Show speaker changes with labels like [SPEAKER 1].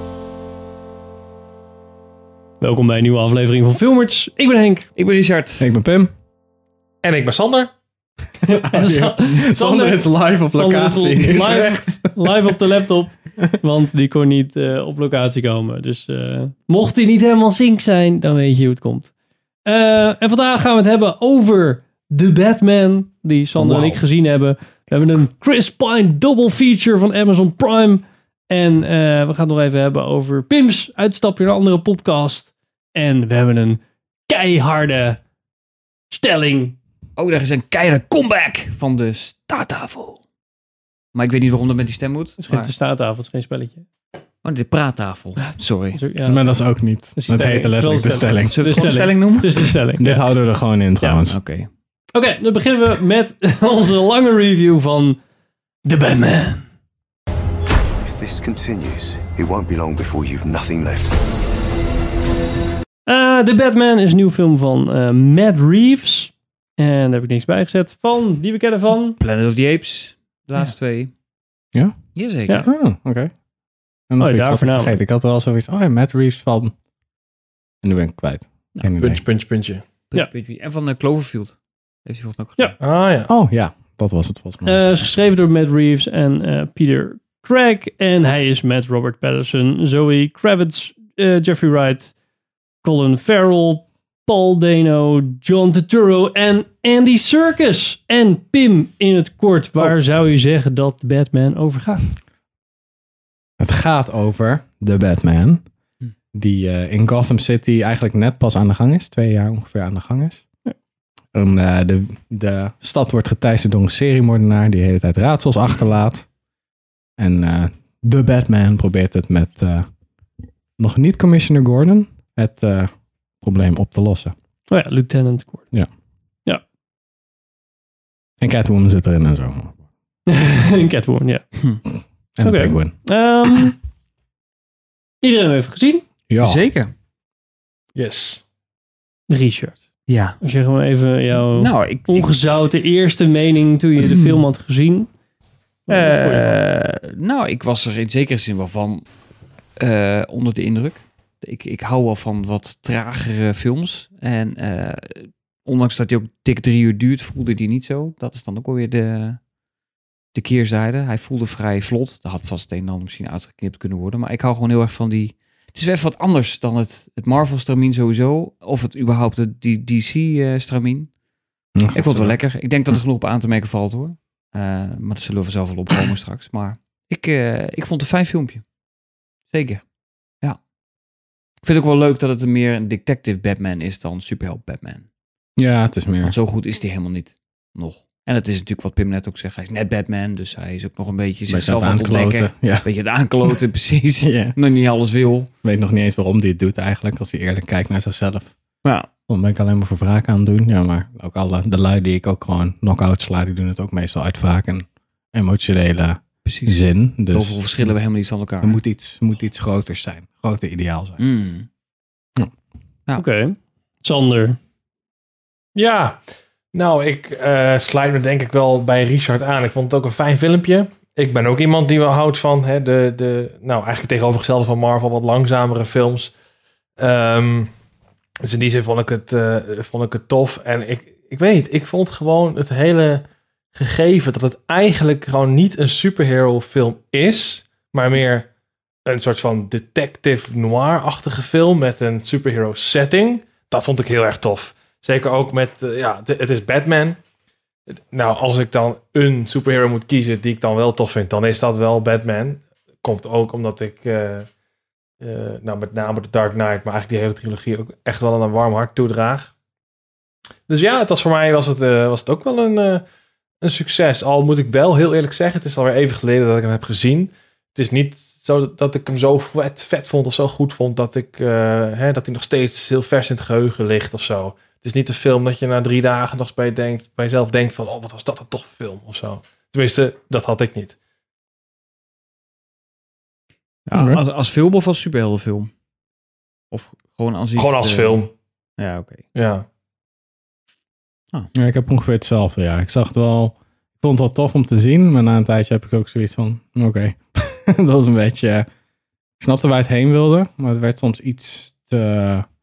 [SPEAKER 1] Welkom bij een nieuwe aflevering van Filmers. Ik ben Henk.
[SPEAKER 2] Ik ben Richard.
[SPEAKER 3] Ik ben Pim.
[SPEAKER 2] En ik ben Sander.
[SPEAKER 1] En Sa-
[SPEAKER 3] Sander is live op
[SPEAKER 1] Sander is
[SPEAKER 3] locatie. in
[SPEAKER 1] live,
[SPEAKER 3] Utrecht.
[SPEAKER 1] live op de laptop. Want die kon niet eh, op locatie komen. Dus eh, mocht hij niet helemaal zink zijn, dan weet je hoe het komt. Eh, en vandaag gaan we het hebben over The Batman. Die Sander en
[SPEAKER 2] Wauw.
[SPEAKER 1] ik gezien hebben. We hebben een Chris Pine double feature van Amazon Prime. En eh, we gaan het nog even hebben over Pim's uitstapje naar een andere podcast. En we hebben een keiharde stelling
[SPEAKER 4] Oh, daar is een keiharde comeback van de staattafel. Maar ik weet niet waarom dat met die stem moet.
[SPEAKER 1] Het is geen
[SPEAKER 4] Maar...
[SPEAKER 1] te staattafel, het is geen spelletje.
[SPEAKER 4] Oh, de praattafel. Sorry.
[SPEAKER 1] Het is ook- ja,
[SPEAKER 3] Maar dat is ook niet.
[SPEAKER 1] is
[SPEAKER 3] Dat
[SPEAKER 1] stelling.
[SPEAKER 3] heette letterlijk de
[SPEAKER 1] Het is wel
[SPEAKER 3] stelling.
[SPEAKER 4] Zullen we het
[SPEAKER 1] De
[SPEAKER 4] gewoon
[SPEAKER 1] stelling.
[SPEAKER 4] een stelling noemen?
[SPEAKER 1] het is de stelling.
[SPEAKER 3] Dit
[SPEAKER 1] ja.
[SPEAKER 3] houden we er gewoon in trouwens.
[SPEAKER 4] Oké.
[SPEAKER 1] Oké, dan beginnen we met onze lange review van The Batman.
[SPEAKER 5] If this continues, it won't be long before you've nothing left.
[SPEAKER 1] Eh, The Batman is een nieuwe film van eh, Matt Reeves. En daar heb ik niks bij gezet. Van, die we kennen van.
[SPEAKER 4] Planet of the Apes. De laatste twee.
[SPEAKER 3] Ja?
[SPEAKER 4] Jazeker.
[SPEAKER 1] Ja.
[SPEAKER 3] Oh, oké. En nog
[SPEAKER 1] Oh,
[SPEAKER 3] iets
[SPEAKER 1] daar
[SPEAKER 3] wat ik
[SPEAKER 1] voornamelijk.
[SPEAKER 3] vergeten. Ik had wel zoiets. Oh ja, Matt Reeves van... En nu ben ik kwijt. Geen idee.
[SPEAKER 2] Puntje, puntje, puntje.
[SPEAKER 1] Ja.
[SPEAKER 4] En van eh, Cloverfield. Heeft hij volgens mij ook
[SPEAKER 1] Ja.
[SPEAKER 4] gedaan.
[SPEAKER 2] Ah ja.
[SPEAKER 3] Oh ja, dat was het volgens mij.
[SPEAKER 1] Eh, is geschreven door Matt Reeves en eh, Peter Craig. En hij is met Robert Patterson, Zoe Kravitz, eh, Jeffrey Wright, Colin Farrell, Paul Dano, John Turturro en Andy Serkis. En Pim in het kort. Waar zou je zeggen dat Batman over gaat?
[SPEAKER 3] Het gaat over de Batman. Die eh, in Gotham City eigenlijk net pas aan de gang is. Twee jaar ongeveer aan de gang is. En, eh, de, de stad wordt geteisterd door een seriemoordenaar die de hele tijd raadsels achterlaat. En eh, de Batman probeert het met eh, nog niet Commissioner Gordon het eh, probleem op te lossen.
[SPEAKER 1] Oh ja, Lieutenant Gordon.
[SPEAKER 3] En Catwoman zit erin en zo.
[SPEAKER 1] Catwoman, ja.
[SPEAKER 3] En de
[SPEAKER 1] Oké.
[SPEAKER 3] Penguin.
[SPEAKER 1] Ehm, iedereen heeft gezien.
[SPEAKER 3] Ja.
[SPEAKER 4] Zeker.
[SPEAKER 2] Yes.
[SPEAKER 1] Richard.
[SPEAKER 4] Ja.
[SPEAKER 1] Zeg maar even jouw
[SPEAKER 4] Nou, ik... ik-
[SPEAKER 1] ongezouten eerste mening toen je de film had gezien. Wat vond je ervan?
[SPEAKER 4] eh, nou, ik was er in zekere zin wel van eh, onder de indruk. Ik, ik hou wel van wat tragere films. En eh, ondanks dat hij ook dik drie uur duurt, voelde die niet zo. Dat is dan ook alweer de, de keerzijde. Hij voelde vrij vlot. Dat had vast het een en ander misschien uitgeknipt kunnen worden. Maar ik hou gewoon heel erg van die... Het is weer even wat anders dan het, het Marvel-stramien sowieso. Of het überhaupt het eh, DC-stramien.
[SPEAKER 3] Ik
[SPEAKER 4] Ik vond het wel lekker. Ik denk dat er genoeg op aan te merken valt hoor. Eh, maar dat zullen we zelf wel opkomen straks. Maar ik, eh, ik vond het een fijn filmpje. Zeker. Ja. Ik vind het ook wel leuk dat het een meer een detective Batman is dan superheld Batman.
[SPEAKER 3] Ja, het is meer.
[SPEAKER 4] Want zo goed is hij helemaal niet. Nog. En dat is natuurlijk wat Pim net ook zegt. Hij is net Batman, dus hij is ook nog een beetje zichzelf aan het ontdekken.
[SPEAKER 3] Ja.
[SPEAKER 4] Beetje het aankloten, precies.
[SPEAKER 3] Ja.
[SPEAKER 4] Nog niet alles wil.
[SPEAKER 3] Weet nog niet eens waarom die het doet eigenlijk, als hij eerlijk kijkt naar zichzelf.
[SPEAKER 4] Nou,
[SPEAKER 3] Dan ben ik alleen maar voor wraak aan het doen. Ja, maar ook alle, de lui die ik ook gewoon knock-out sla, die doen het ook meestal uit wraak en emotionele
[SPEAKER 4] precies.
[SPEAKER 3] zin. Dus
[SPEAKER 4] Zoveel verschillen we helemaal niet van elkaar.
[SPEAKER 3] Er moet iets, moet iets groters zijn. Groter ideaal zijn.
[SPEAKER 4] Mm.
[SPEAKER 1] Oké. Sander.
[SPEAKER 2] Ja. Nou, ik eh sluit me denk ik wel bij Richard aan. Ik vond het ook een fijn filmpje. Ik ben ook iemand die wel houdt van hè, de, de, nou eigenlijk het tegenovergestelde van Marvel, wat langzamere films. Ehm, dus in die zin vond ik het, eh, vond ik het tof. En ik, ik weet niet, ik vond gewoon het hele gegeven dat het eigenlijk gewoon niet een superhero film is, maar meer een soort van detective noir-achtige film met een superhero setting. Dat vond ik heel erg tof. Zeker ook met, eh, ja, de- het is Batman. Het- Nou, als ik dan een superhero moet kiezen die ik dan wel tof vind, dan is dat wel Batman. Komt ook omdat ik, eh, eh, nou met name de Dark Knight, maar eigenlijk die hele trilogie ook echt wel een warm hart toedraag. Dus ja, het was voor mij was het, eh, was het ook wel een, eh, een succes. Al moet ik wel heel eerlijk zeggen, het is alweer even geleden dat ik hem heb gezien. Het is niet zo dat- dat ik hem zo vet, vet vond of zo goed vond dat, ik, eh, hè, dat hij nog steeds heel vers in het geheugen ligt of zo. Het is niet een film dat je na drie dagen nog eens bij, denkt, bij jezelf denkt van... oh, wat was dat een toffe film of zo. Tenminste, dat had ik niet.
[SPEAKER 4] Ja,
[SPEAKER 3] Oké.
[SPEAKER 4] als, als film of als
[SPEAKER 3] eh,
[SPEAKER 4] superheldenfilm? Of gewoon als iets,
[SPEAKER 2] Gewoon als
[SPEAKER 4] eh,
[SPEAKER 2] film,
[SPEAKER 4] Ja, oké.
[SPEAKER 2] ja.
[SPEAKER 3] Ja, ik heb ongeveer hetzelfde, ja. Ik zag het wel... Ik vond het wel tof om te zien, maar na een tijdje heb ik ook zoiets van... Oké, dat was een beetje... eh, Ik snapte waar het heen wilde, maar het werd soms iets te,